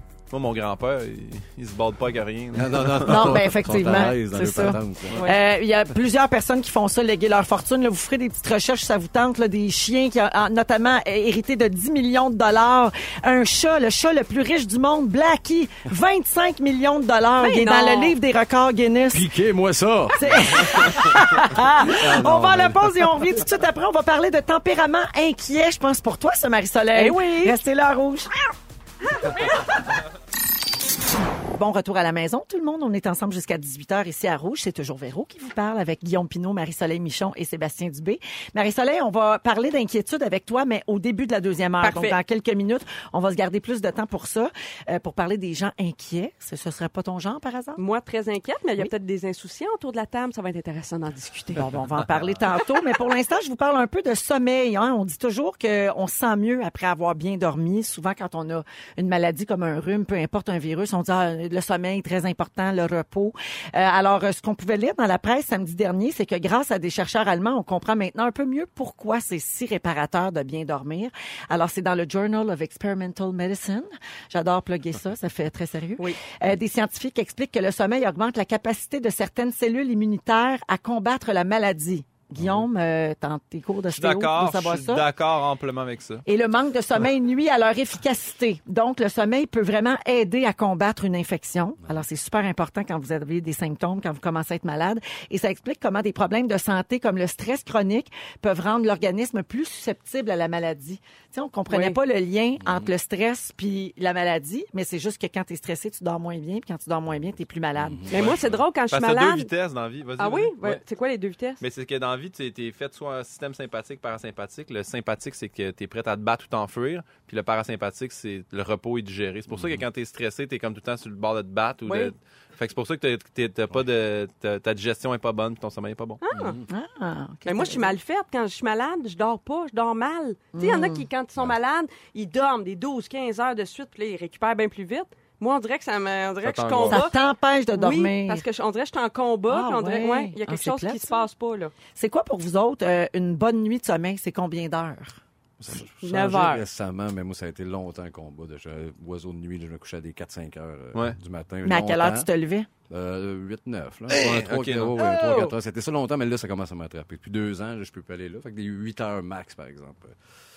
Moi, mon grand-père, il, il se borde pas avec rien. Non, non, non. Non, ben, Ils sont effectivement, à l'aise dans c'est ça. leur patente, là. Ouais. Euh, Il y a plusieurs personnes qui font ça, léguer leur fortune. là. vous ferez des petites recherches, ça vous tente, là, des chiens qui ont ah, notamment euh, hérité de 10 millions de dollars. Un chat, le chat le plus riche du monde, Blackie, 25 millions de dollars. Mais Il est Ben non. dans le livre des records Guinness. Piquez-moi ça! C'est- on va à la pause et on revient tout de suite après. On va parler de tempérament inquiet, je pense, pour toi, ce Marie-Soleil. Eh oui. Restez là, Rouge. Bon retour à la maison, tout le monde. On est ensemble jusqu'à 18h ici à Rouge. C'est toujours Véro qui vous parle avec Guillaume Pinot, Marie-Soleil Michon et Sébastien Dubé. Marie-Soleil, on va parler d'inquiétude avec toi, mais au début de la deuxième heure. Parfait. Donc, dans quelques minutes, on va se garder plus de temps pour ça, euh, pour parler des gens inquiets. Ce ne serait pas ton genre, par hasard? Moi, très inquiète, mais il y a Oui. peut-être des insouciants autour de la table. Ça va être intéressant d'en discuter. Bon, ben, on va en parler tantôt, mais pour l'instant, je vous parle un peu de sommeil. hein. On dit toujours qu'on se sent mieux après avoir bien dormi. Souvent, quand on a une maladie comme un rhume, peu importe un virus, on dit ah, le sommeil est très important, le repos. Euh, alors, euh, ce qu'on pouvait lire dans la presse samedi dernier, c'est que grâce à des chercheurs allemands, on comprend maintenant un peu mieux pourquoi c'est si réparateur de bien dormir. Alors, c'est dans le Journal of Experimental Medicine. J'adore plugger ça, ça fait très sérieux. Oui. Euh, des scientifiques expliquent que le sommeil augmente la capacité de certaines cellules immunitaires à combattre la maladie. Guillaume, euh, dans tes cours de Je suis d'accord. savoir Je suis ça. d'accord amplement avec ça. Et le manque de sommeil nuit à leur efficacité. Donc, le sommeil peut vraiment aider à combattre une infection. Alors, c'est super important quand vous avez des symptômes, quand vous commencez à être malade. Et ça explique comment des problèmes de santé comme le stress chronique peuvent rendre l'organisme plus susceptible à la maladie. Tu sais, on comprenait Oui. pas le lien entre le stress puis la maladie, mais c'est juste que quand tu es stressé, tu dors moins bien, puis quand tu dors moins bien, tu es plus malade. Mais moi, c'est drôle quand je suis Parce que t'as deux malade. vitesses dans la vie. Vas-y, Ah oui? vas-y. Ouais. Ouais. C'est quoi les deux vitesses? Mais c'est que dans la vie, tu es fait soit un système sympathique, parasympathique. Le sympathique, c'est que tu es prêt à te battre ou t'enfuir. Puis le parasympathique, c'est le repos et digérer. C'est pour ça que quand tu es stressé, tu es comme tout le temps sur le bord de te battre. Ou Oui. de... Fait que c'est pour ça que t'es- t'es- t'as pas de, ta, ta digestion est pas bonne puis ton sommeil est pas bon. Ah, ok. Mais Ben, moi, je suis mal faite. Quand je suis malade, je dors pas, je dors mal. Tu sais, il y Mm. en a qui, quand ils sont malades, ils dorment des 12, 15 heures de suite, puis là, ils récupèrent bien plus vite. Moi, on dirait que ça me, on dirait Ça que je t'angoisse. combat. Ça t'empêche de dormir. Oui, parce que je, on dirait que je suis en combat, Ah, puis on dirait, ouais. ouais, il y a Ah, quelque c'est chose plate, qui se ça. passe pas, là. C'est quoi pour vous autres euh, une bonne nuit de sommeil? C'est combien d'heures? Changé Neuf heures. récemment, mais moi, ça a été longtemps un combat. De je- oiseau de nuit, là, je me couchais à des 4-5 heures euh, Ouais. du matin. Mais à quelle heure tu te levais? Euh, 8-9. Là. Ouais, un trois- ok, ouais, non. ouais, un trois, Oh! quatre heures. C'était ça longtemps, mais là, ça commence à m'attraper. Depuis deux ans, là, je peux pas aller là. Fait que des 8 heures max, par exemple.